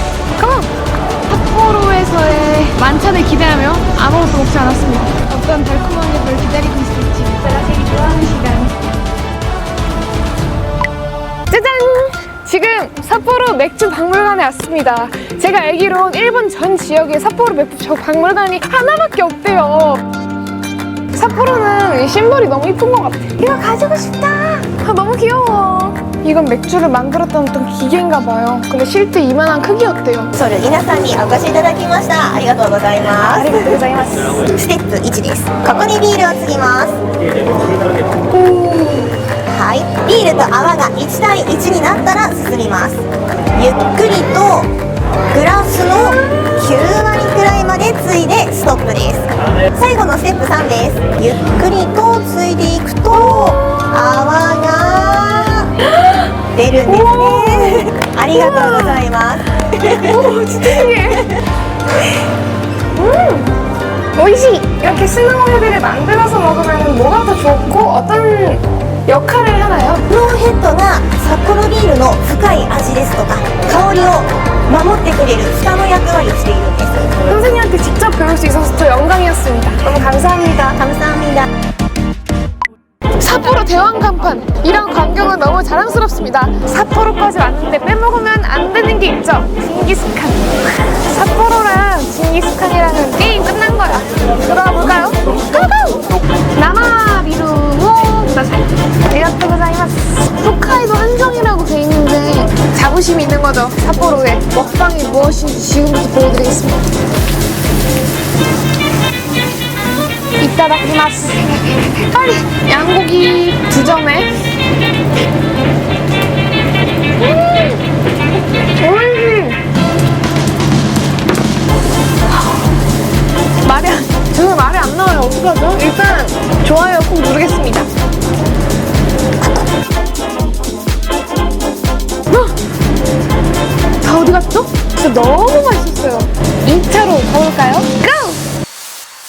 컴온! 삿포로에서의 만찬을 기대하며 아무것도 먹지 않았습니다. 어떤 달콤한 게뭘 기다리고 있을지 제가 제일 좋아하는 시간. 짜잔! 지금 삿포로 맥주 박물관에 왔습니다. 제가 알기론 일본 전 지역에 삿포로 맥주 박물관이 하나밖에 없대요. 삿포로는 이 심벌이 너무 이쁜 것 같아. 이거 가지고 싶다. 귀여 워. 이건 맥주를 만들었던 어떤 기계인가 봐 요. 근데 실제 이만한 크기였대 요? ソルリナさんにお越しいただきましたありがとうございますありがとうございます.ステップ1ですここにビールを注ぎますはいビールと泡が1対1になったら進みますゆっくりとグラスの9割くらいまでついでストップです最後のステップ3ですゆっくりとついでいくとるんですねありがとうございますおおちっちゃいね 음, 오이시 이렇게 스노우헤드를 만들어서 먹으면 뭐가 더 좋고 어떤 역할을 하나요? フローヘッドが札幌ビールの深い味ですとか香りを守ってくれる蓋の役割をしているんです 선생님한테 직접 배울 수 있어서 저 영광이었습니다. 너무 감사합니다. 神さん 삿포로 대왕 간판 이런 광경은 너무 자랑스럽습니다. 삿포로까지 왔는데 빼먹으면 안 되는 게 있죠. 징기스칸. 삿포로랑 징기스칸이랑은 게임 끝난 거야. 들어가 볼까요? 고고! 나마 비루모 구다사이. 아리가또 고자이마스. 홋카이도 한정이라고 돼 있는데 자부심이 있는 거죠. 삿포로에 먹방이 무엇인지 지금부터 보여드리겠습니다. 이따다키마스. 빨리 양고기 두 점에. 음. 말이 안, 저는 말이 안 나와요. 어떡하죠? 일단 좋아요 꼭 누르겠습니다. 어? 다 어디 갔죠? 진짜 너무 맛있었어